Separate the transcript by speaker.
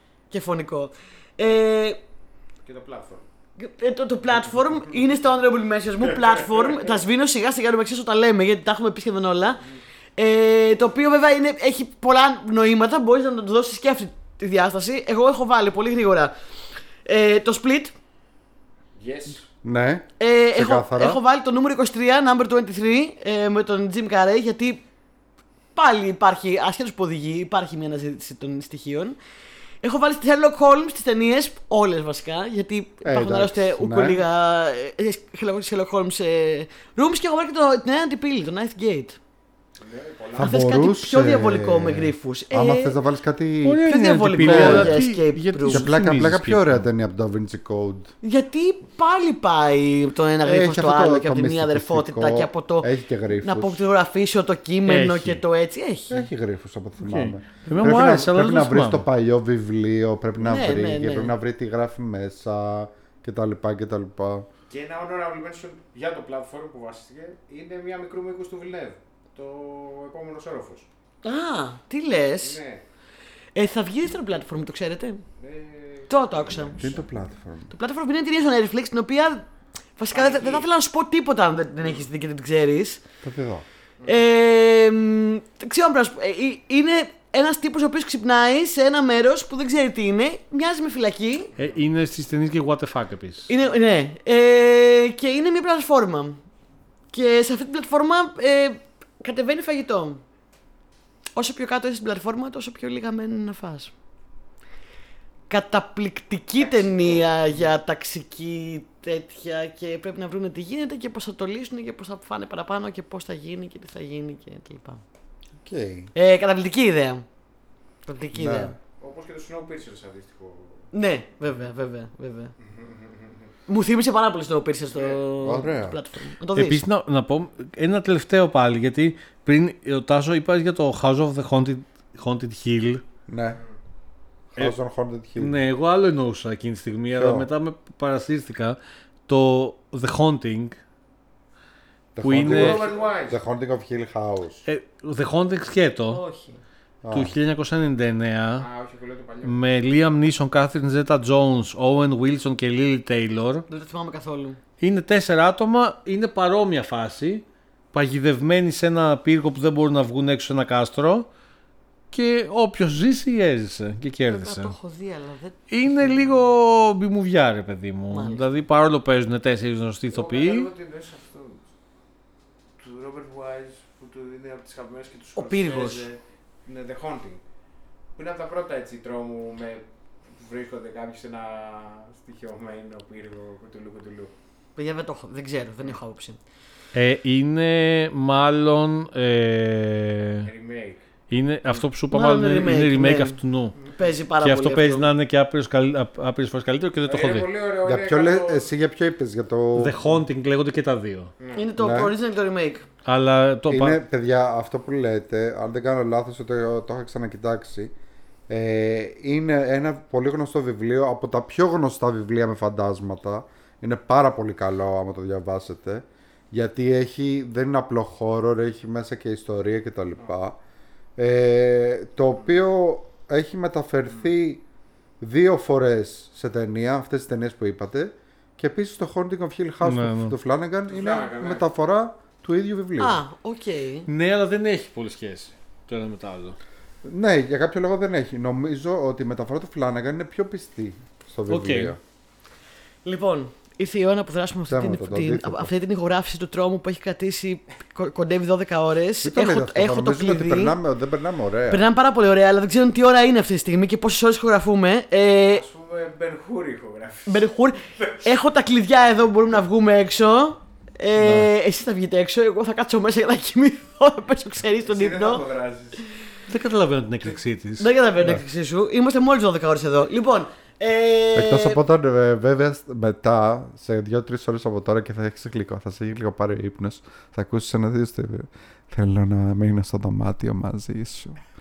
Speaker 1: και φωνικό. Ε,
Speaker 2: Και το platform.
Speaker 1: ε, το, το platform είναι στο honorable mentions μου. Platform, τα σβήνω σιγά σιγά να ξέρει όταν λέμε, γιατί τα έχουμε πει σχεδόν όλα. Ε, το οποίο βέβαια είναι, έχει πολλά νοήματα, μπορείς να το δώσεις και αυτή τη διάσταση. Εγώ έχω βάλει πολύ γρήγορα ε, το split.
Speaker 2: Yes.
Speaker 3: Ναι.
Speaker 1: Ε, έχω,
Speaker 3: Ξεκάθαρα.
Speaker 1: έχω βάλει το νούμερο 23, number 23, ε, με τον Jim Carrey, γιατί πάλι υπάρχει, ασχέτως που οδηγεί, υπάρχει μια αναζήτηση των στοιχείων. Έχω βάλει στη Sherlock Holmes τις ταινίες, όλες βασικά, γιατί
Speaker 3: Ε,
Speaker 1: υπάρχουν
Speaker 3: εντάξει,
Speaker 1: άλλωστε ούκο
Speaker 3: ναι.
Speaker 1: λίγα ε, Sherlock- Sherlock Holmes ε, rooms και έχω βάλει και το, την νέα αντιπύλη, το Ninth Gate.
Speaker 2: Ναι, πολλά.
Speaker 3: Θα
Speaker 1: Αν θες κάτι
Speaker 3: μπορούσε-
Speaker 1: πιο διαβολικό με γρίφους.
Speaker 3: Άμα
Speaker 1: Ε,
Speaker 3: θες να βάλεις κάτι...
Speaker 4: Ωραία
Speaker 1: πιο
Speaker 4: είναι η
Speaker 1: διαβολικό
Speaker 4: αντιπύλη, αλλά
Speaker 1: για
Speaker 4: τι-
Speaker 1: escape
Speaker 4: γιατί
Speaker 1: room.
Speaker 3: Για
Speaker 4: σου
Speaker 3: πλάκα,
Speaker 4: θυμίζει
Speaker 3: πλάκα πιο
Speaker 4: escape
Speaker 3: ωραία
Speaker 4: room?
Speaker 3: ταινία από το Da Vinci Code.
Speaker 1: Γιατί πάλι πάει το ένα γρίφος
Speaker 3: Έχει
Speaker 1: στο
Speaker 3: αυτό το-
Speaker 1: άλλο και από
Speaker 3: το
Speaker 1: τη μία
Speaker 3: μυστικιστικό.
Speaker 1: αδερφότητα και από το
Speaker 3: Έχει και γρίφους.
Speaker 1: να αποκρυογραφήσω το κείμενο
Speaker 4: Έχει.
Speaker 1: και το έτσι. Έχει.
Speaker 3: Έχει γρίφους από ό,τι θυμάμαι.
Speaker 4: Εμένα
Speaker 3: Πρέπει
Speaker 4: μου
Speaker 3: να,
Speaker 4: άρεσε, αλλά
Speaker 3: πρέπει
Speaker 4: δεν
Speaker 3: να
Speaker 4: το
Speaker 3: βρεις το
Speaker 4: θυμάμαι.
Speaker 3: παλιό βιβλίο, πρέπει να
Speaker 1: Ναι,
Speaker 3: βρει
Speaker 1: ναι,
Speaker 3: και
Speaker 1: ναι.
Speaker 3: πρέπει να βρει τι γράφει μέσα κτλ. κτλ.
Speaker 2: Και ένα honorable mention για το platform που βασίστηκε είναι μια μικρού μήκους του Villeneuve. Το επόμενο όροφο.
Speaker 1: Α, τι λες;
Speaker 2: Ναι.
Speaker 1: Ε, θα βγει δεύτερο platform, το ξέρετε;
Speaker 2: Ε,
Speaker 1: Τώρα το άκουσα.
Speaker 3: Τι είναι το platform.
Speaker 1: Το platform είναι εταιρεία στο Netflix, την οποία βασικά δεν, δεν θα ήθελα να σου πω τίποτα αν δεν την έχεις δει και δεν την ξέρεις.
Speaker 3: Θα τη δω.
Speaker 1: Ε, μ, δεν ξέρω αν πρέπει να σου πω. Ε, ε, είναι ένας τύπος ο οποίος ξυπνάει σε ένα μέρος που δεν ξέρει τι είναι, μοιάζει με φυλακή.
Speaker 4: Ε, είναι στις ταινίες και what the fuck επίσης.
Speaker 1: Είναι, ναι. Ε, και είναι μια πλατφόρμα. Και σε αυτή την πλατφόρμα ε, κατεβαίνει φαγητό. Όσο πιο κάτω είσαι στην πλατφόρμα, τόσο πιο λίγα μένουν να φας. Καταπληκτική ταινία για ταξική τέτοια και πρέπει να βρουν τι γίνεται και πώς θα το λύσουν και πώς θα φάνε παραπάνω και πώς θα γίνει και τι θα γίνει και τα λοιπά.
Speaker 3: Οκ.
Speaker 1: Ε, καταπληκτική ιδέα. Καταπληκτική
Speaker 3: Ναι.
Speaker 1: ιδέα.
Speaker 2: Όπως και το Snowpiercer σε αντίστοιχο.
Speaker 1: Ναι, βέβαια, βέβαια, βέβαια. Μου θύμισε πάρα πολύ στο Piercer στο
Speaker 3: Ωραία.
Speaker 1: το platform. Να το δεις.
Speaker 4: Επίση, να, να πω ένα τελευταίο πάλι, γιατί πριν ο Τάσο είπα για το House of the Haunted, Haunted Hill.
Speaker 3: Ναι.
Speaker 4: Ε,
Speaker 3: House on Haunted Hill.
Speaker 4: Ναι, εγώ άλλο εννοούσα εκείνη τη στιγμή,
Speaker 3: Ποιο;
Speaker 4: αλλά μετά με παρασύρθηκα. Το The Haunting.
Speaker 3: The
Speaker 4: που
Speaker 3: Haunting
Speaker 4: είναι-
Speaker 3: of-
Speaker 2: Robert Wise.
Speaker 3: The Haunting of Hill House.
Speaker 4: Ε, The Haunting σκέτο
Speaker 1: Όχι.
Speaker 3: Α,
Speaker 4: του 1999
Speaker 2: Α, όχι, εγώ λέω το παλιό.
Speaker 4: με Liam Neeson, Catherine Zeta Jones, Owen Wilson και Lily Taylor.
Speaker 1: Δεν το θυμάμαι καθόλου.
Speaker 4: Είναι τέσσερα άτομα, είναι παρόμοια φάση. Παγιδευμένοι σε ένα πύργο που δεν μπορούν να βγουν έξω σε ένα κάστρο. και όποιος ζήσει έζησε και
Speaker 1: Θα
Speaker 4: κέρδισε.
Speaker 1: το έχω δει, αλλά δεν.
Speaker 4: Είναι λίγο μπιμουβιά, ρε παιδί μου.
Speaker 1: Μάλιστα.
Speaker 4: Δηλαδή, παρόλο που παίζουν τέσσερις γνωστοί
Speaker 2: Εγώ
Speaker 4: ηθοποιοί,
Speaker 2: κατάλαβα ότι εννοείς αυτό του Robert Wise που του είναι από τις αγαπημένες και τους
Speaker 1: Ο πύργος.
Speaker 2: Είναι The Haunting. Που είναι από τα πρώτα έτσι τρόμου με που βρίσκονται κάποιοι σε ένα στοιχειωμένο πύργο κουτουλού κουτουλού.
Speaker 1: Παιδιά δεν το έχω, δεν ξέρω, δεν έχω άποψη.
Speaker 4: ε, είναι μάλλον. Ε,
Speaker 2: Remake.
Speaker 4: είναι αυτό που σου είπα,
Speaker 1: Μάλλον
Speaker 4: μάλλον είναι,
Speaker 1: remake,
Speaker 4: είναι remake
Speaker 1: ναι.
Speaker 4: αυτού νου.
Speaker 1: Παίζει πάρα
Speaker 4: και
Speaker 1: πολύ.
Speaker 4: αυτό παίζει να είναι και άπειρες φορές καλύτερο και δεν το έχω
Speaker 2: είναι
Speaker 4: δει.
Speaker 2: πολύ ωραίο.
Speaker 3: Για
Speaker 2: είναι
Speaker 3: ποιο λέ,
Speaker 2: καλό-
Speaker 3: εσύ για ποιο είπες, για το.
Speaker 4: The Haunting λέγονται και τα δύο.
Speaker 2: Ναι.
Speaker 1: Είναι το
Speaker 3: Ναι.
Speaker 1: original και το remake.
Speaker 4: Αλλά το
Speaker 3: Είναι,
Speaker 4: πα-
Speaker 3: παιδιά, αυτό που λέτε, αν δεν κάνω λάθος, το, το είχα ξανακοιτάξει. Ε, είναι ένα πολύ γνωστό βιβλίο, από τα πιο γνωστά βιβλία με φαντάσματα. Είναι πάρα πολύ καλό άμα το διαβάσετε. Γιατί έχει, δεν είναι απλό horror, έχει μέσα και ιστορία κτλ. Ε, το οποίο έχει μεταφερθεί δύο φορές σε ταινία, αυτές τις ταινίες που είπατε. Και επίσης το Haunting of Hill House
Speaker 4: Ναι,
Speaker 3: του,
Speaker 4: ναι.
Speaker 3: του Flanagan είναι
Speaker 2: Flanagan, ναι.
Speaker 3: μεταφορά του ίδιου βιβλίου.
Speaker 1: Α, οκ.
Speaker 4: Ναι, αλλά δεν έχει πολύ σχέση το ένα με το άλλο.
Speaker 3: Ναι, για κάποιο λόγο δεν έχει. Νομίζω ότι η μεταφορά του Flanagan είναι πιο πιστή στο βιβλίο.
Speaker 1: Λοιπόν, ήρθε η ώρα να αποδράσουμε αυτή
Speaker 3: Ψέματα,
Speaker 1: την,
Speaker 3: το
Speaker 1: την,
Speaker 3: αντίθετο.
Speaker 1: αυτή την ηχογράφηση του τρόμου που έχει κρατήσει κο- κοντεύει 12 ώρες.
Speaker 3: Τι το λέτε
Speaker 1: Έχω,
Speaker 3: αυτό,
Speaker 1: έχω
Speaker 3: θα
Speaker 1: το
Speaker 3: νομίζουν ότι
Speaker 1: κλειδί.
Speaker 3: περνάμε, δεν περνάμε ωραία.
Speaker 1: Περνάμε πάρα πολύ ωραία, αλλά δεν ξέρω τι ώρα είναι αυτή τη στιγμή και πόσες ώρες ηχογραφούμε. Ε,
Speaker 2: Ας πούμε Ben Hur ηχογράφηση.
Speaker 1: Μπερχούρ, έχω τα κλειδιά εδώ που μπορούμε να βγούμε έξω. Ε,
Speaker 3: Ναι.
Speaker 1: Εσείς θα βγείτε έξω, εγώ θα κάτσω μέσα για να κοιμηθώ, να πέσω ξέρεις στον
Speaker 2: Εσύ δεν θα
Speaker 1: ύπνο.
Speaker 2: αποδράσεις.
Speaker 4: Δεν καταλαβαίνω την έκρηξή της.
Speaker 1: Δεν καταλαβαίνω την έκρηξή σου. Είμαστε μόλις 12 ώρες εδώ. Λοιπόν. Ε,
Speaker 3: Εκτός από όταν ε, βέβαια μετά, σε 2-3 ώρες από τώρα και θα έχεις λίγο, θα σε έχει λίγο πάρει ο ύπνος, θα ακούσεις ένα δύο Θέλω να μείνω στο δωμάτιο μαζί σου.